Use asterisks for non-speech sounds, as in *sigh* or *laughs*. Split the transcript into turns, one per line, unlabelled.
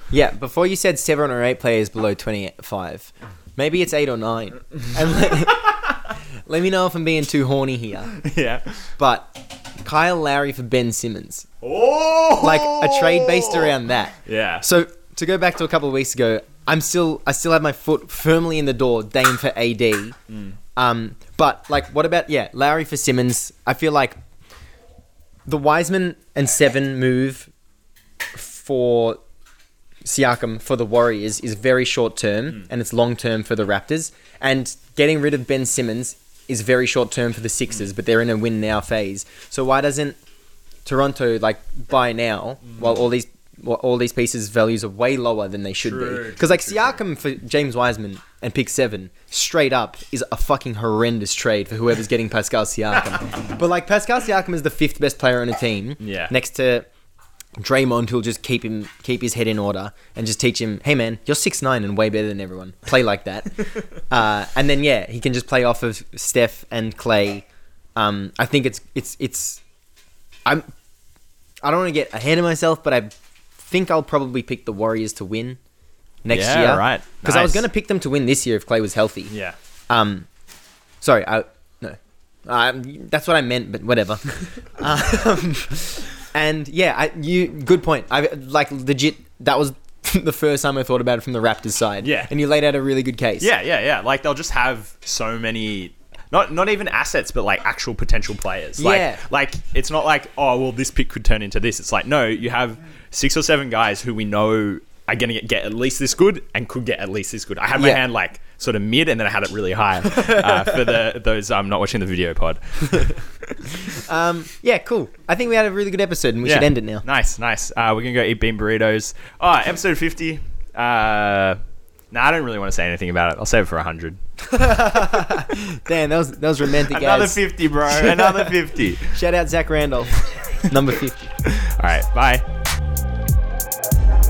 Yeah, before you said seven or eight players below 25. Maybe it's eight or nine. *laughs* And let, let me know if I'm being too horny here.
yeah.
But Kyle Lowry for Ben Simmons.
Oh,
Like a trade based around that.
Yeah.
So to go back to a couple of weeks ago, I'm still I still have my foot firmly in the door, Dame for AD. Um, but like, what about yeah, Lowry for Simmons? I feel like the Wiseman and Seven move for Siakam for the Warriors is very short term, and it's long term for the Raptors. And getting rid of Ben Simmons is very short term for the Sixers, but they're in a win now phase. So why doesn't Toronto like buy now
Mm.
while all these while all these pieces values are way lower than they should be?
True,
Because like Siakam for James Wiseman and pick seven straight up is a fucking horrendous trade for whoever's getting Pascal
*laughs*
Siakam. but like Pascal Siakam is the fifth best player on a team.
Yeah.
Next to Draymond who'll just keep him keep his head in order and just teach him, hey man, you're six nine and way better than everyone. Play
*laughs*
like that. uh, and then yeah, he can just play off of Steph and Clay. Um, I think it's it's it's I'm I don't want to get ahead of myself, but I think I'll probably pick the Warriors to win next
Yeah,
year.
right.
Because I was
Nice.
gonna pick them to win this year if Clay was healthy.
yeah.
Um, sorry, I no, um, that's what I meant, but whatever.
*laughs*
um, and yeah, I, you good point. I like legit. That was *laughs* the first time I thought about it from the Raptors side.
Yeah.
and you laid out a really good case.
Yeah, yeah, yeah. Like they'll just have so many not not even assets, but like actual potential players. Like
Yeah.
like it's not like, oh well this pick could turn into this. It's like, no, you have six or seven guys who we know are gonna get, get at least this good and could get at least this good. I had my
Yeah.
hand like sort of mid and then I had it really high uh, for the those um not watching the video pod.
yeah, cool. I think we had a really good episode, and we should
Yeah.
end it now.
Nice, nice. Uh, we're gonna go eat bean burritos. Oh, episode fifty. Uh no, I don't really want to say anything about it. I'll save it for 100.
Damn, that was that was romantic.
Another
as.
50,
*laughs*
bro. Another 50.
Shout out Zach Randolph, *laughs* number fifty.
All right, bye.